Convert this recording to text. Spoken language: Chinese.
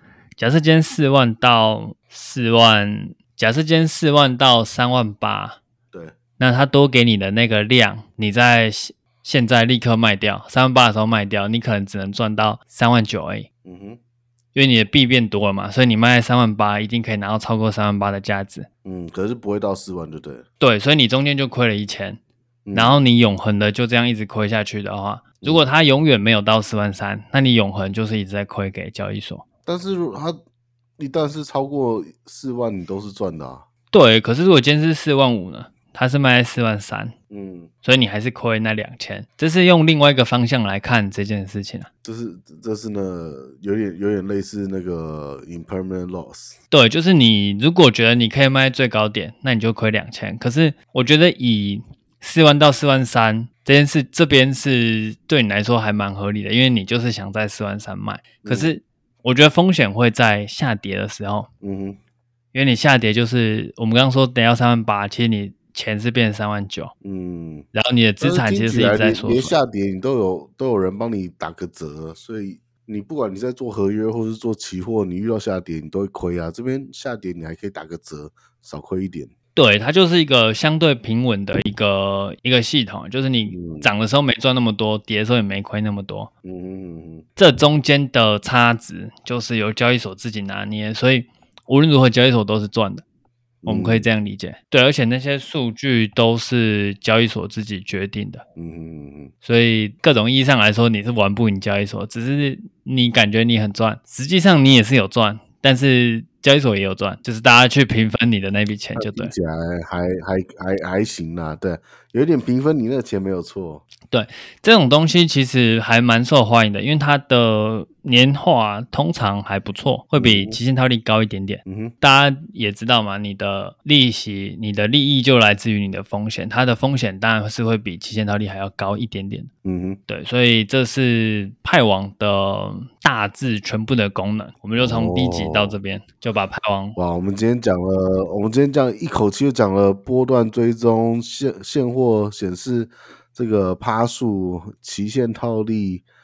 假设今天四万到四万，假设今天四万到三万八，对，那他多给你的那个量，你在现现在立刻卖掉，三万八的时候卖掉，你可能只能赚到三万九而已，嗯哼，因为你的币变多了嘛，所以你卖三万八一定可以拿到超过三万八的价值。嗯，可是不会到四万就对了。对，所以你中间就亏了一千，嗯然后你永恒的就这样一直亏下去的话，如果它永远没有到四万三，那你永恒就是一直在亏给交易所。但是如它一旦是超过四万，你都是赚的啊。对，可是如果今天是四万五呢？它是卖四万三，嗯，所以你还是亏那两千。这是用另外一个方向来看这件事情啊。这是这是呢，有点有点类似那个 impermanent loss，对，就是你如果觉得你可以卖最高点，那你就亏两千。可是我觉得以四万到四万三这件事，这边是对你来说还蛮合理的，因为你就是想在四万三卖。嗯可是我觉得风险会在下跌的时候，嗯哼，因为你下跌就是我们刚刚说等要三万八，其实你钱是变三万九，嗯，然后你的资产其实是一直在但是听起来缩连连水。下跌你都有都有人帮你打个折，所以你不管你在做合约或是做期货，你遇到下跌你都会亏啊。这边下跌你还可以打个折，少亏一点。对，它就是一个相对平稳的一个一个系统，就是你嗯涨的时候没赚那么多，跌的时候也没亏那么多。嗯哼嗯这中间的差值就是由交易所自己拿捏，所以无论如何交易所都是赚的，我们可以这样理解。对，而且那些数据都是交易所自己决定的，哼嗯哼嗯哼所以各种意义上来说，你是玩不赢交易所，只是你感觉你很赚，实际上你也是有赚，但是交易所也有赚，就是大家去平分你的那笔钱就对嗯听了。起来还还还还行啦，对，有一点平分你那个钱没有错，这种东西其实还蛮受欢迎的，因为它的年化通常还不错，会比嗯期限套利高一点点。嗯哼，大家也知道嘛，你的利息、你的利益就来自于你的风险，它的风险当然是会比期限套利还要高一点点。嗯哼，对，所以这是派网的大致全部的功能，我们就从 B 级到这边、就把派网哇，我们今天讲了，我们今天这样一口气就讲了波段追踪、现现货显示、这个趴数、期限套利、